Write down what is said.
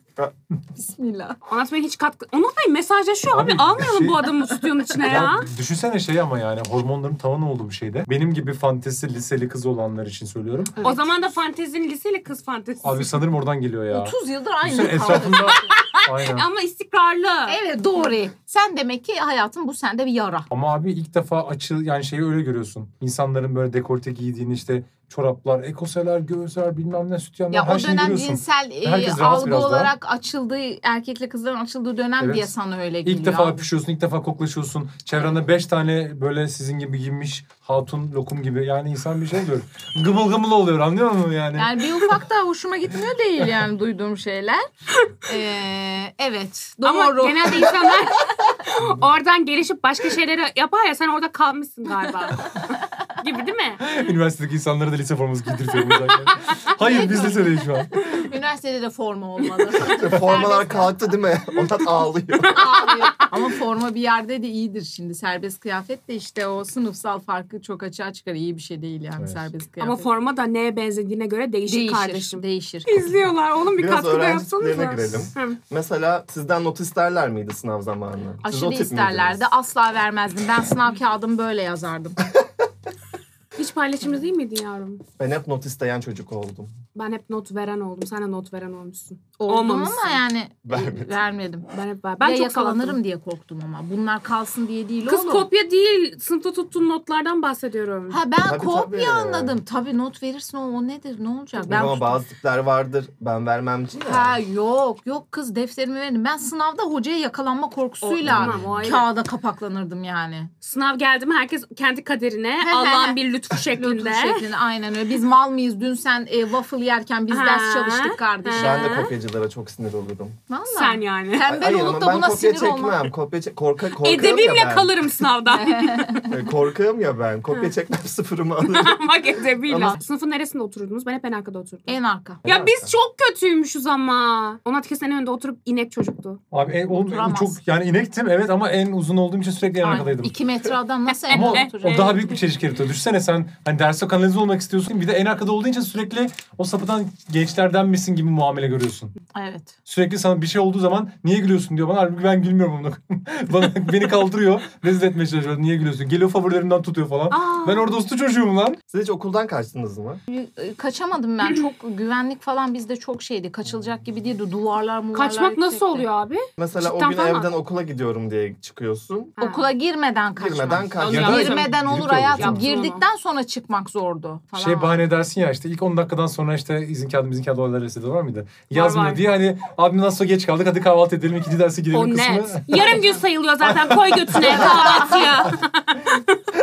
Bismillah. Onat Bey hiç katkı... Onat Bey mesajlaşıyor abi. Abi, Almayalım şey- bu adamı stüdyonun içine ya. Ya düşünsene şey ama yani hormonların tavan olduğu bir şeyde. Benim gibi fantezi liseli kız olanlar için söylüyorum. O zaman da fantezin liseli kız fantezisi. Abi sanırım oradan geliyor ya. 30 yıldır Düşünsene aynı kaldı. etrafında... Aynen. Ama istikrarlı. Evet doğru. Sen demek ki hayatım bu sende bir yara. Ama abi ilk defa açıl yani şeyi öyle görüyorsun. İnsanların böyle dekolte giydiğini işte çoraplar, ekoseler, göğüsler bilmem ne sütyenler Ya her o şeyi dönem görüyorsun. cinsel e, Herkes rahat algı biraz daha. olarak açıldığı erkekle kızların açıldığı dönem Evet. diye sana öyle geliyor. İlk defa öpüşüyorsun, ilk defa koklaşıyorsun. Çevrende beş tane böyle sizin gibi giymiş hatun, lokum gibi. Yani insan bir şey diyor. Gımıl gımıl oluyor anlıyor musun yani? Yani bir ufak da hoşuma gitmiyor değil yani duyduğum şeyler. Ee, evet doğru. Ama genelde insanlar oradan gelişip başka şeyleri yapar ya sen orada kalmışsın galiba. gibi değil mi? Üniversitedeki insanlara da lise forması giydirtiyorum zaten. Hayır biz lisedeyiz şu an. Üniversitede de forma olmalı. Formalar kalktı değil mi? Ondan ağlıyor. Ağlıyor. Ama forma bir yerde de iyidir şimdi. Serbest kıyafet de işte o sınıfsal farkı çok açığa çıkar. İyi bir şey değil yani Evet. serbest kıyafet. Ama forma da neye benzediğine göre değişir, değişir, kardeşim. Değişir. İzliyorlar oğlum bir Biraz katkıda yapsanıza. öğrenciliklerine girelim. Hı. Mesela sizden not isterler miydi sınav zamanı? Siz o Aşırı tip isterlerdi. miydiniz? Asla vermezdim. Ben sınav kağıdımı böyle yazardım. Hiç paylaşımcı değil miydin yavrum? Ben hep not isteyen çocuk oldum. Ben hep not veren oldum. Sen de not veren olmuşsun. Oldum Olmamışsın. ama yani Vermedim. vermedim. Ben hep ben ya çok yakalanırım salaktım. diye korktum ama. Bunlar kalsın diye değil Kız oğlum. kopya değil. Sınıfta tuttuğun notlardan bahsediyorum. Ha ben Tabii, kopya tabii. anladım. Tabii not verirsin o, o nedir ne olacak? Ben Ama bazı tipler vardır. Ben vermemci ya. Ha yok yok kız defterimi verin. Ben sınavda hocaya yakalanma korkusuyla tamam, o ayrı. kağıda kapaklanırdım yani. Sınav geldi mi herkes kendi kaderine he, he. Allah'ın bir lütfu şeklinde. Lotus şeklinde aynen öyle. Biz mal mıyız? Dün sen e, waffle yerken biz Ha, ders çalıştık kardeşim. Ben de kopyacılara çok sinir olurum. Valla. Sen yani. Ay- Tembel hayır olup ama da ben buna kopya sinir çekmem. olma. Kopya çek korka korkarım ya Edebimle ben. kalırım sınavdan. E, Korkarım ya ben. Kopya çekmem sıfırımı alırım. Bak edebiyle. Ama- Sınıfın neresinde otururdunuz? Ben hep en arkada oturdum. En arka. Ya biz çok kötüymüşüz ama. Onat kesin en önde oturup inek çocuktu. Abi en, oğlum, en Oturamaz. çok yani inektim evet ama en uzun olduğum için sürekli en Ay, arkadaydım. İki metre adam nasıl en Ama o, oturacak? o daha büyük bir çeşit kerita. Düşsene sen hani derse kanalize olmak istiyorsun. Bir de en arkada olduğun için sürekli o sapıtan gençlerden misin gibi muamele görüyorsun. Evet. Sürekli sana bir şey olduğu zaman niye gülüyorsun diyor bana. Halbuki ben gülmüyorum onu. bana, beni kaldırıyor. Rezil etmeye çalışıyor. Niye gülüyorsun? Geliyor favorilerimden tutuyor falan. Aa. Ben orada usta çocuğum lan. Siz hiç okuldan kaçtınız mı? E, Kaçamadım ben. Çok güvenlik falan bizde çok şeydi. Kaçılacak gibi değildi. Duvarlar muvarlar Kaçmak nasıl yüksekti. oluyor abi? Mesela o Cidden gün falan. evden okula gidiyorum diye çıkıyorsun. Ha. Okula girmeden kaçmak. Girmeden kaç. Ya da- Girmeden Birlikte olur olacak. hayatım. Yaptım Girdikten sonra çıkmak zordu. Falan. Şey bahane edersin ya işte ilk 10 dakikadan sonra işte izin kağıdı izin kağıdı olaylar resede var mıydı? Yazmıyor var. diye hani abi nasıl geç kaldık hadi kahvaltı edelim ikinci derse gidelim O kısmı. net. Yarım gün sayılıyor zaten. Koy götüne kahvaltıya.